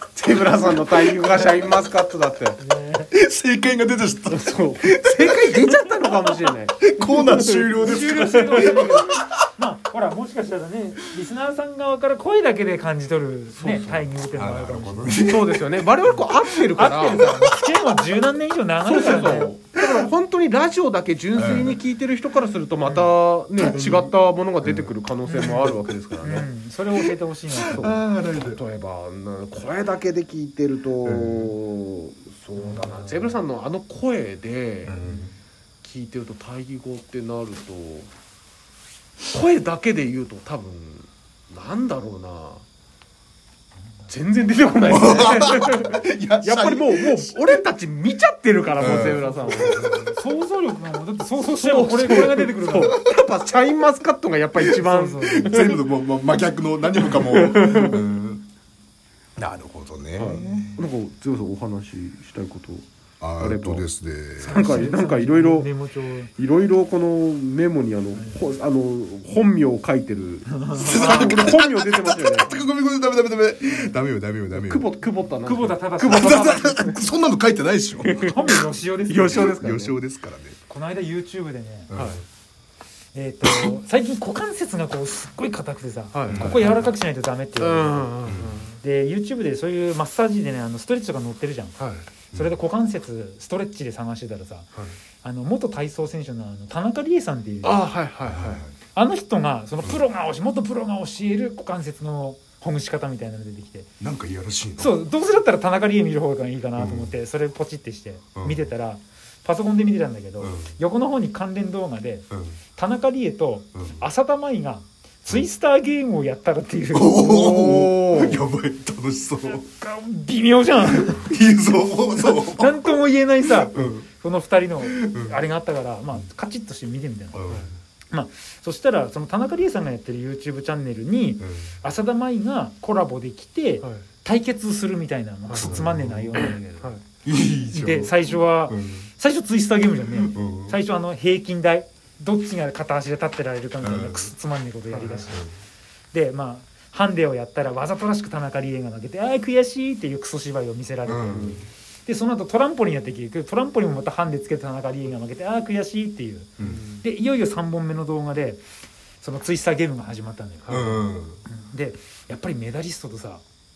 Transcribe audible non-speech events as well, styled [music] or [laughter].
手村さんのタイミングがシャインマスカットだって正解が出てしたそう正解出ちゃったのかもしれないコーナー終了 [laughs] です終了してるわけだけどまあほらもしかしたらねリスナーさん側から声だけで感じ取るねタイミングっていうのもあるかもしれないそうですよね我々こう合ってるから合ってるからね付き合いも十何年以上長いからねだから本当にラジオだけ純粋に聞いてる人からするとまたね違ったものが出てくる可能性もあるわけですからねうんそれを教えてほしいなとああライブ例えばあんな声だけで聞いてるとそうだなゼブラさんのあの声で聞いてると対義語ってなると声だけで言うと多分なんだろうな全然出て [laughs] こないですねいややっぱりもうもう俺たち見ちゃってるからもううんゼブラ [laughs] さんは。想像力がもうだって想像してもこれこれが出てくるからそうやっぱシャインマスカットがやっぱ一番そうそう [laughs] 全部もうもう真逆の何もかも、うんなるほどね、なんか剛さんお話ししたいことああーれえっばとですねなんかなんかいろいろメモ帳メいろいろこのメモにあの、ほあの本名を書いて [laughs] る本名出てますよねごめんごめんダメダメダメダメよダメよダメよ久保久保田なん久保田た忠久保田久忠そんなの書いてないでしょ本名よしおですよよしおですからね予想ですからねこの間 YouTube でねはいえーと最近股関節がこうすっごい硬くてさはいここ柔らかくしないとダメっていうう、んうんで YouTube でそういうマッサージでねあのストレッチとか載ってるじゃんはいそれで股関節ストレッチで探してたらさ、あの元体操選手のあの田中理恵さんっていうあはいはいはいあの人がそのプロが教え元プロが教える股関節のほぐし方みたいなの出てきてなんかいやらしいのそうどうせだったら田中理恵見る方がいいかなと思って、それポチってしてうん見てたら、パソコンで見てたんだけど、うん横の方に関連動画でうん田中理恵とうん浅田舞がツイスターゲームをやったらっていう、おお [laughs] やばい楽しそう微妙じゃ [laughs] んいいぞそうなんとも言えないさうんうんその2人のあれがあったから、まあ、カチッとして見てみたいな、まあ、そしたらその田中理恵さんがやってる YouTube チャンネルに浅田舞がコラボできてはい対決するみたいな、まあ、はいつまんねえ内容なんだけど、はいいいじゃんで最初は、うん最初ツイスターゲームじゃんね、うん最初あの平均台どっちが片足で立ってられるかみたいなうんくすつまんねえことやりだして、でまあハンデをやったらわざとらしく田中理恵が負けて「ああ悔しい」っていうクソ芝居を見せられて、うんでその後トランポリンやってきてトランポリンもまたハンデつけて田中理恵が負けて「ああ悔しい」っていううんでいよいよ3本目の動画でそのツイスターゲームが始まったんだよ、うんでやっぱりメダリストとさ